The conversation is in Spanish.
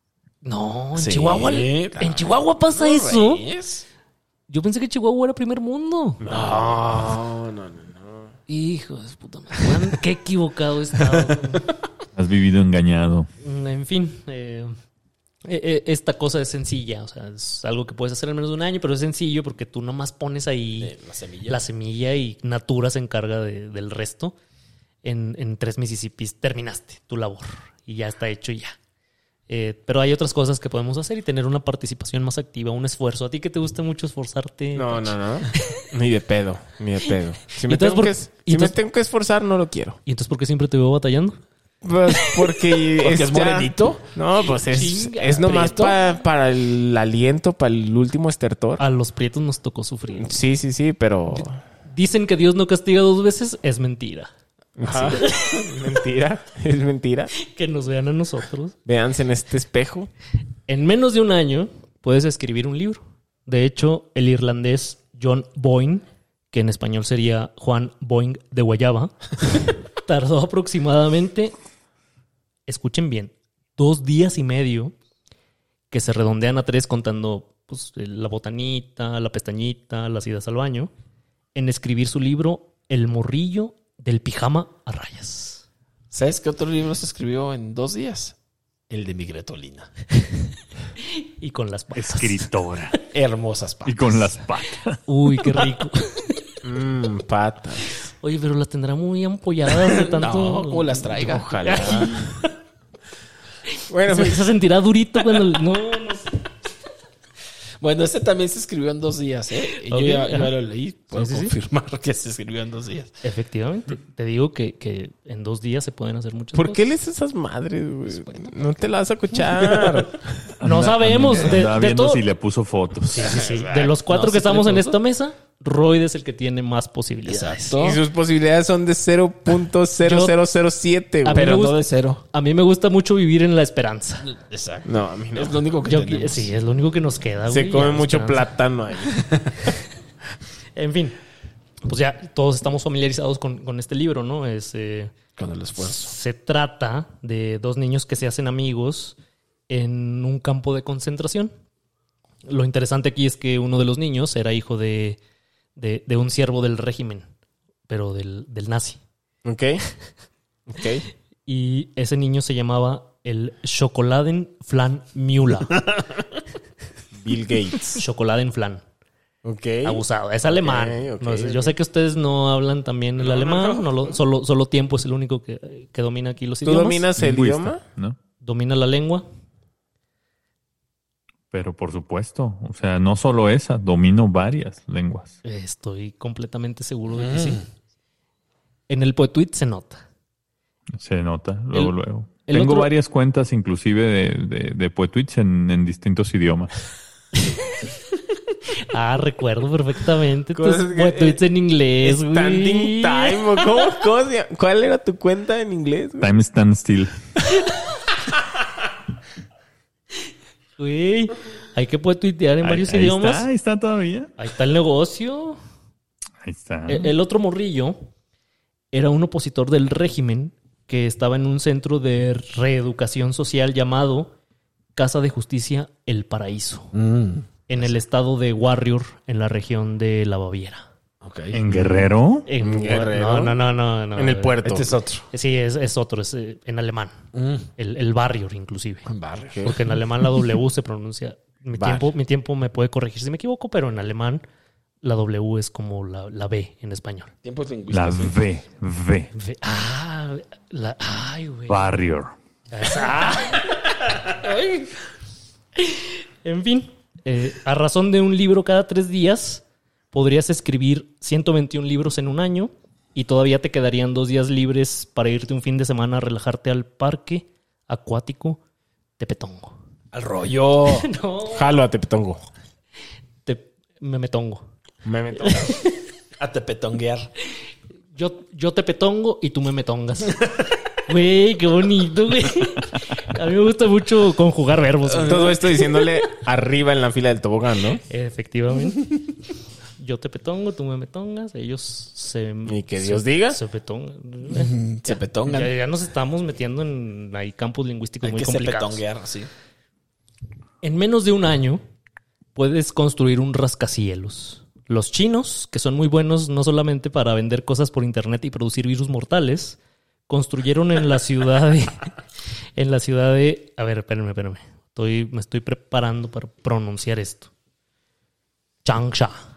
No, en Sí, Chihuahua. cabrón. En Chihuahua pasa eso. ¿Reyes? Yo pensé que Chihuahua era primer mundo. No, no, no. Hijo de su puta madre. Juan, Qué equivocado he estado. Has vivido engañado. Mm, En fin, eh, eh, eh, esta cosa es sencilla, o sea, es algo que puedes hacer en menos de un año, pero es sencillo porque tú nomás pones ahí Eh, La semilla. la semilla y Natura se encarga de- del resto. En, en tres Mississippis terminaste tu labor y ya está hecho y ya. Eh, pero hay otras cosas que podemos hacer y tener una participación más activa, un esfuerzo. A ti que te gusta mucho esforzarte. No, Pachi? no, no. Ni de pedo, ni de pedo. Si me, Entonces, tengo, ¿por- que, si entonces- me tengo que esforzar, no lo quiero. ¿Y entonces por qué siempre te veo batallando? Pues porque, Porque es ya- morenito. No, pues es, Chinga, es nomás prieto. Ah. pa- para el aliento, para el último estertor. A los prietos nos tocó sufrir. Sí, sí, sí, pero. Dicen que Dios no castiga dos veces, es mentira. Ajá. mentira, es mentira. Que nos vean a nosotros. Véanse en este espejo. En menos de un año puedes escribir un libro. De hecho, el irlandés John Boyne, que en español sería Juan Boyne de Guayaba, tardó aproximadamente, escuchen bien, dos días y medio, que se redondean a tres contando pues, la botanita, la pestañita, las idas al baño, en escribir su libro El morrillo del pijama a rayas. ¿Sabes qué otro libro se escribió en dos días? El de Migretolina. Y con las patas. Escritora. Hermosas y papas. con las patas. Uy, qué rico. Mmm, pata. Oye, pero las tendrá muy ampolladas de tanto. No, como las traiga. Ojalá. bueno, Se, pues, se sentirá durito cuando. No, no sé. Bueno, este también se escribió en dos días, ¿eh? Yo Ok, ya, ajá. ya lo leí. Puedo Sí, sí, sí. confirmar que se escribió en dos días. Efectivamente. Te digo que, que en dos días se pueden hacer muchas ¿por cosas. qué lees esas madres, güey? No te la vas a escuchar. No sabemos. De, Andaba de viendo todo. si le puso fotos. Sí, sí, sí. De los cuatro No, que sí te estamos en pregunto. esta mesa, Royd es el que tiene más posibilidades. Exacto. Y sus posibilidades son de 0.0007, A güey. mí me Pero gusta- no de cero. A mí me gusta mucho vivir en la esperanza. Exacto. No, a mí no. Es lo único que Yo- tenemos. sí, es lo único que nos queda. Se güey, come la mucho esperanza. plátano ahí. En fin, pues ya todos estamos familiarizados con, con este libro, ¿no? Es, eh, Con el Pues, esfuerzo. se trata de dos niños que se hacen amigos en un campo de concentración. Lo interesante aquí es que uno de los niños era hijo de, de- de un siervo del régimen, pero del, del nazi. ¿Ok? ¿Ok? Y ese niño se llamaba el Chocoladen Flan Müller. Bill Gates. Chocoladen Flan. ¿Ok? Abusado. Es alemán. ok, No sé, ok. Yo sé que ustedes no hablan también el alemán. No lo- solo, solo tiempo es el único que, que domina aquí los ¿Tú idiomas. dominas el Lingüista, idioma? ¿no? Domina la lengua. Pero por supuesto, o sea, no solo esa, domino varias lenguas. Eh, Estoy completamente seguro de que Mm. sí. En el poetuit se nota. Se nota luego, El- luego. el Tengo otro- varias cuentas inclusive de, de, de Poetwits en, en distintos idiomas. Ah, recuerdo perfectamente tus Cosas que- eh, poetuits en inglés, güey. Standing time. ¿o ¿Cómo, cómo se llama? ¿Cuál era tu cuenta en inglés? güey? Time stand still. Güey, hay que poetuitear en Ahí- varios ahí idiomas. Está, ahí está todavía. Ahí está el negocio. Ahí está. E- El otro morrillo era un opositor del régimen que estaba en un centro de reeducación social llamado Casa de Justicia El Paraíso, Mm, en el estado de Warrior, en la región de la Baviera. ok. En Guerrero. En- ¿En Guerrero? No, no, no, no, no. En el puerto. Este es otro. Sí, es, es otro, es eh, en alemán. Mm, El, el Warrior, inclusive. barrio. Porque en alemán la W se pronuncia. Mi Barrio. tiempo, mi tiempo me puede corregir si me equivoco, pero en alemán la W es como la, la B en español. Tiempos La lingüísticos. V. V. Ve- Ah, la, ay, güey. Barrier. En fin, eh, a razón de un libro cada tres días, podrías escribir 121 libros en un año y todavía te quedarían dos días libres para irte un fin de semana a relajarte al parque acuático de Petongo. Al rollo. No, Jalo a Tepetongo. te- me metongo. Me meto. A tepetonguear. Yo, yo te petongo y tú me metongas. Güey, qué bonito, güey. A mí me gusta mucho conjugar verbos. güey. Todo esto diciéndole arriba en la fila del tobogán, ¿no? Efectivamente. Yo te petongo, tú me metongas, ellos se... Y que se- Dios diga. Se petongan. Se petongan. Ya, ya nos estamos metiendo en ahí campos lingüísticos Hay muy que se complicados. petonguear, sí. En menos de un año puedes construir un rascacielos. Los chinos, que son muy buenos no solamente para vender cosas por internet y producir virus mortales, construyeron en la ciudad de... en la ciudad de... A ver, espérenme, espérenme. Estoy, me estoy preparando para pronunciar esto. Changsha.